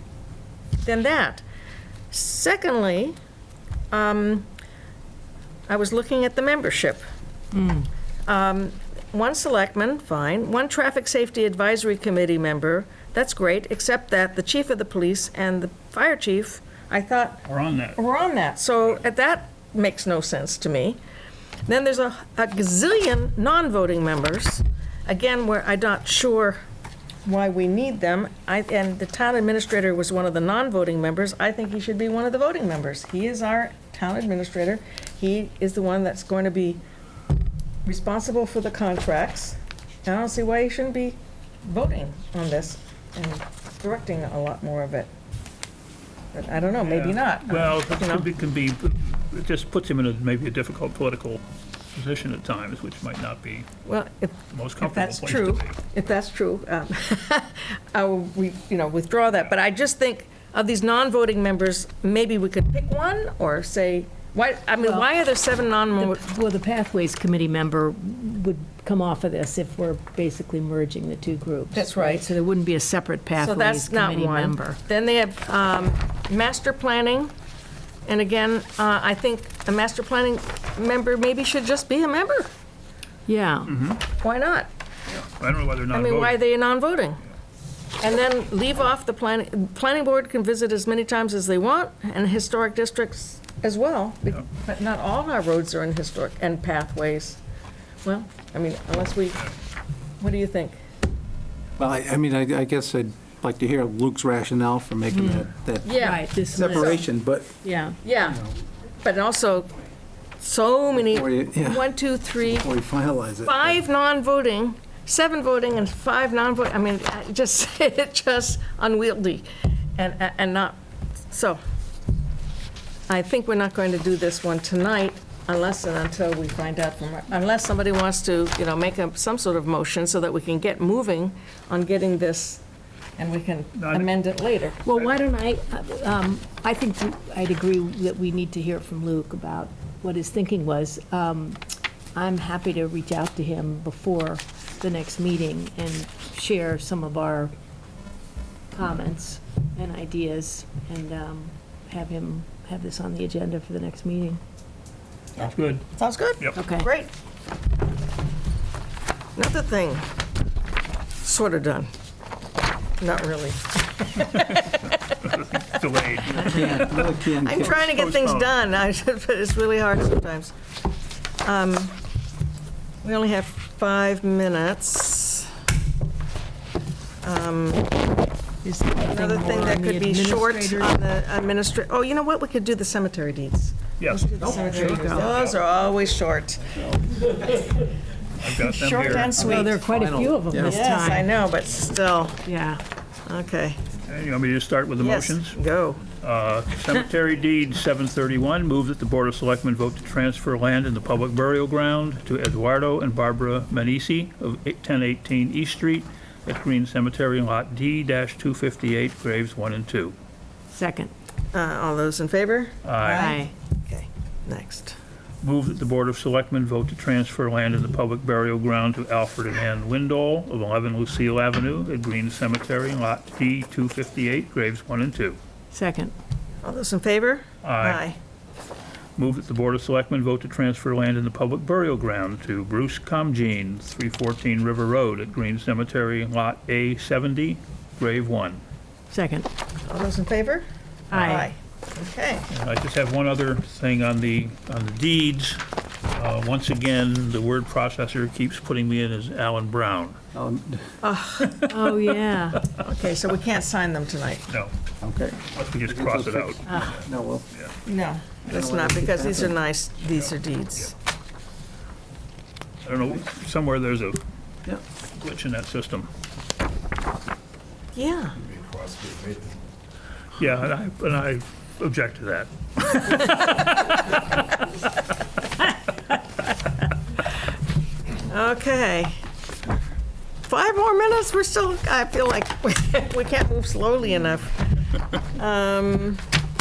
than that. Secondly, um, I was looking at the membership. Um, One selectman, fine. One traffic safety advisory committee member, that's great, except that the chief of the police and the fire chief, I thought, We're on that. we're on that. So uh, that makes no sense to me. Then there's a a gazillion non-voting members, again, where I'm not sure why we need them. I- And the town administrator was one of the non-voting members. I think he should be one of the voting members. He is our town administrator. He is the one that's going to be responsible for the contracts. I don't see why he shouldn't be voting on this and directing a lot more of it. But I don't know, maybe not. Well, it You know. could be- can be, it just puts him in a, maybe a difficult political position at times, which might not be Well, if, the most if comfortable that's place to true, be. if that's true, um, I will, we, you know, withdraw that, but I just think of these non-voting members, maybe we could pick one, or say, why, I mean, why are there seven non, The- Well, the Pathways Committee member would come off of this if we're basically merging the two groups. That's right. So there wouldn't be a separate so Pathways that's not Committee one. member. Then they have um, master planning, and again, uh, I think a master planning member maybe should just be a member, Yeah, why not? I don't know whether or I not mean, why are voting, they non-voting? And then leave off the planning, planning board can visit as many times as they want, and historic districts as well, be- Yeah. but not all our roads are in historic, and pathways. Well, I mean, unless we, what do you think? Well, I I mean, I I guess I'd like to hear Luke's rationale for making that- that Yeah, right, this one, separation, but yeah. yeah, but also, so many, Before you- yeah. one, two, three, before we finalize it. five non-voting, seven voting and five non-voting, I mean, I just, it just unwieldy and, and not, so. I think we're not going to do this one tonight unless and until we find out from, unless somebody wants to, you know, make up some sort of motion so that we can get moving on getting this and we can Not- amend it later. Well, why don't I, um, I think I'd agree that we need to hear from Luke about what his thinking was. Um, I'm happy to reach out to him before the next meeting and share some of our comments and ideas and um, have him, have this on the agenda for the next meeting. that's good. Sounds good? Yep. Okay. Great. Another thing, sort of done. Not really. Delayed. Yeah, another can I'm kick. trying to get things Postpone. done, I should, but it's really hard sometimes. Um, We only have five minutes. Um, Is there anything Another thing more that on could the be short administrator? on the administr, oh, you know what, we could do the cemetery deeds. Yes, Do the cemetery deeds. Those are always short. I've got them Short here. and Well, Oh, there are sweet. quite a few of them this Yes, I time. know, but still, Yeah. okay. Okay, You want me to just start with the Yes, motions? Go. Uh, Cemetery deed 731, move that the Board of Selectmen vote to transfer land in the public burial ground to Eduardo and Barbara Manisi of 1018 East Street at Green Cemetery Lot D-258, graves 1 and 2. Second. Uh, All those in favor? Aye. Aye. Okay, next. Move that the Board of Selectmen vote to transfer land in the public burial ground to Alfred and Ann Windall of 11 Lucille Avenue at Green Cemetery Lot D-258, graves 1 and 2. Second. All those in favor? Aye. Move that the Board of Selectmen vote to transfer land in the public burial ground to Bruce Comgene, 314 River Road at Green Cemetery, Lot A70, Grave 1. Second. All those in favor? Aye. Okay. And I just have one other thing on the, on the deeds. Uh, Once again, the word processor keeps putting me in as Alan Brown. Um, Oh, yeah. Okay, so we can't sign them tonight? No, Okay. unless we just cross it out. No, well, No. That's not, because these are nice, these are deeds. I don't know, somewhere there's a yeah. glitch in that system. Yeah. Yeah, and I, and I object to that. Okay. Five more minutes, we're still, I feel like we can't move slowly enough. Um,